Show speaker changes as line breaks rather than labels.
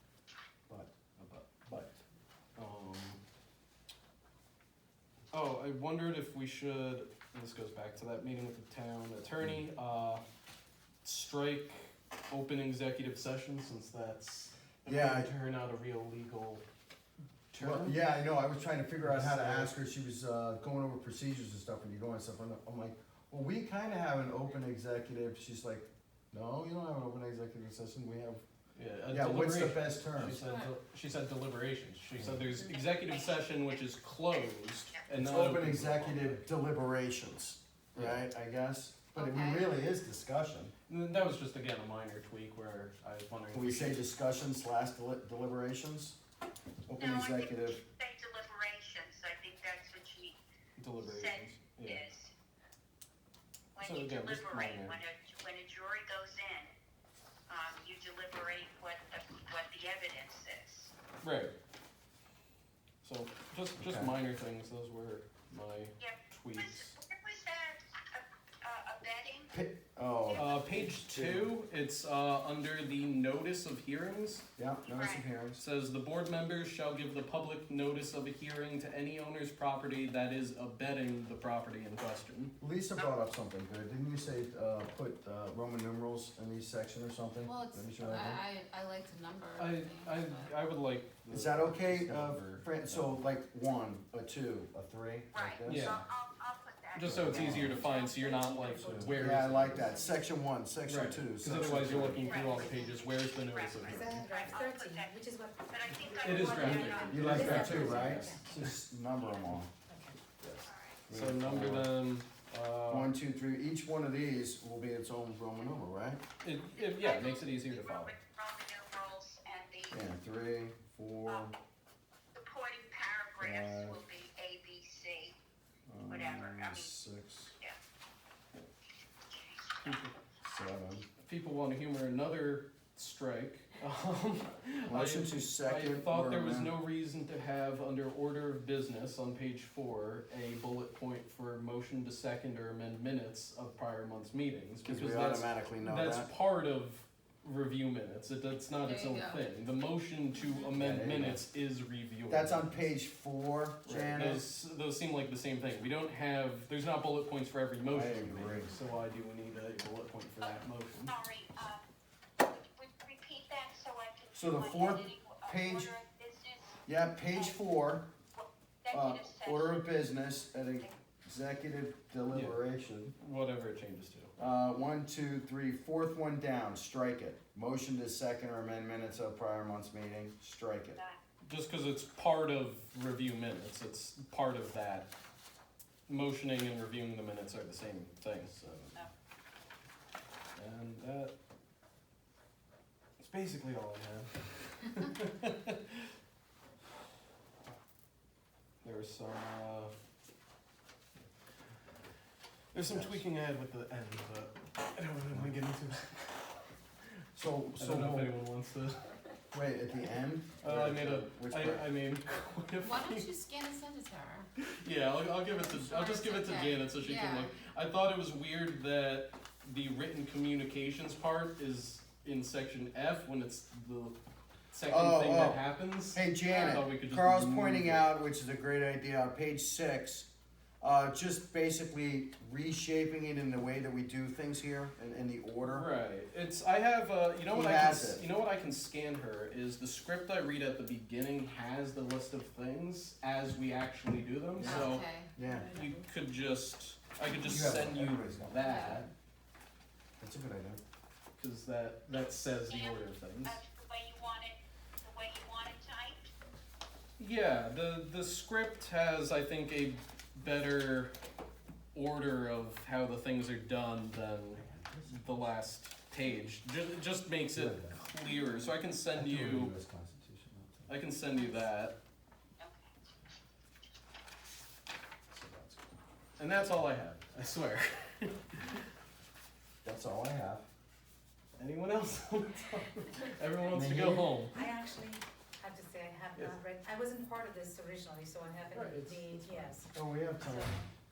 uh, um, oh, I wondered if we should, and this goes back to that meeting with the town attorney,
Mm-hmm.
uh, strike open executive session since that's. I mean,
Yeah, I-
Turn out a real legal
Well,
term.
yeah, I know, I was trying to figure out how to
So-
ask her, she was, uh, going over procedures and stuff, and you're going stuff, I'm, I'm like, well, we kinda have an open executive, she's like, no, you don't have an open executive session, we have,
Yeah, a
yeah, what's the
deliberation.
best term?
She said, del- she said deliberations, she said there's executive session which is closed and
It's
not.
open
to the public.
executive deliberations, right, I guess, but it
Okay.
really is discussion,
And then that was just again a minor tweak where I was wondering.
can
if
we say
should-
discussion slash deli- deliberations? Open
No, I think we
executive,
should say deliberations, I think that's what she
Deliberations, yeah.
is. When
So
you
again, just
deliberate,
minor.
when a, when a jury goes in, um, you deliberate what the, what the evidence is.
Right. So just just
Okay.
minor things. Those were my
Yep.
tweets.
Was, where was that, uh, uh, abetting?
oh,
Uh, page two. It's uh, under the notice of hearings.
yeah, notice of
Right.
It
hearings,
says the board members shall give the public notice of a hearing to any owner's property that is abetting the property in question.
Lisa brought up something good, didn't you say, uh, put, uh, Roman numerals in each section or something?
Well,
Let me
it's, uh,
show that.
I, I, I like to number
I
things,
I,
but-
I would like.
Is that okay, uh,
number.
Fran, so like one, a two, a three,
Right,
like this?
so
Yeah.
I'll, I'll put that.
Just so it's
down.
easier to find, so you're not like where.
Yeah, I
is it?
like that, section one, section
Right.
two,
Because
section
otherwise you're
three.
looking through all the pages. Where's the notice of
Right.
Is
hearing?
that draft
I'll put
thirteen,
that-
which is what,
But I think I
It is
would want
graphic.
that on.
You like that too,
Yeah.
right? Just number them all.
So number them. Uh,
One, two, three, each one of these will be its own Roman numeral, right?
it, it, yeah, it makes it easier to follow.
Roman numerals and
Yeah,
the
three, four,
um, supporting paragraphs will be A, B, C. whatever, I
um,
mean-
six,
People-
seven.
if people want to humor another strike. Um,
Motion
I-
to second.
I thought there was
Roman.
no reason to have under order of business on page four a bullet point for motion to second or amend minutes of prior month's meetings
Cause
because
we
that's
automatically know
that's
that.
part of review minutes. It, that's not its
There
own
you go.
thing. The motion to amend
There you go.
minutes is review.
That's on page four,
Right,
Janice.
those, those seem like the same thing. We don't have, there's not bullet points for every motion. we make,
agree.
So why do we need a bullet point for that motion?
Sorry, um, would you repeat that so I can.
So the
my
fourth
editing, uh,
page-
order of business,
Yeah, page four. Uh,
executive session.
order of business at executive deliberation.
Whatever it changes to.
Uh, one, two, three, fourth one down, strike it. Motion to second or amend minutes of prior month's meeting, strike it.
Uh,
Just because it's part of review minutes, it's part of that. Motioning and reviewing the minutes are the same thing, so.
Oh.
And that, it's basically all I have. There was some, uh, there's some tweaking I had with the end, but I don't really wanna get into that.
So,
I
so,
don't know if
we'll-
anyone wants to.
wait, at the end?
Uh, I made a,
Which
I,
part?
I made quite a
Why don't
few-
you scan and send it to her?
Yeah, I'll, I'll give it to, I'll just give it to
Okay.
Janet so she can
Yeah.
look. I thought it was weird that the written communications part is in section F when it's the second
Oh,
thing that
oh.
happens.
Hey
I
Janet,
thought we could just
Carl's
move
pointing
it.
out, which is a great idea, on page six, uh, just basically reshaping it in the way that we do things here and in the order.
Right. It's I have uh, you know
He
what I can,
has
s-
it.
you know what I can scan her is the script I read at the beginning has the list of things as we actually do them. So
Okay.
Yeah,
you could just I could just
You have
send you
everybody's got it.
that
that's a good idea.
because that that says the order of things.
Uh, the way you want it, the way you want it typed,
Yeah, the the script has I think a better order of how the things are done than the last page. Ju- It just makes it clearer. So I can send you I can send you that.
okay.
And that's all I have. I swear.
That's all I have.
Anyone else? wanna talk? Everyone wants to go
Me?
home.
I actually have to say, I have
Yes.
not read, I wasn't part of this originally, so I
Right,
haven't
it's-
indeed,
it's fine.
yes.
Oh, we have
So,
time.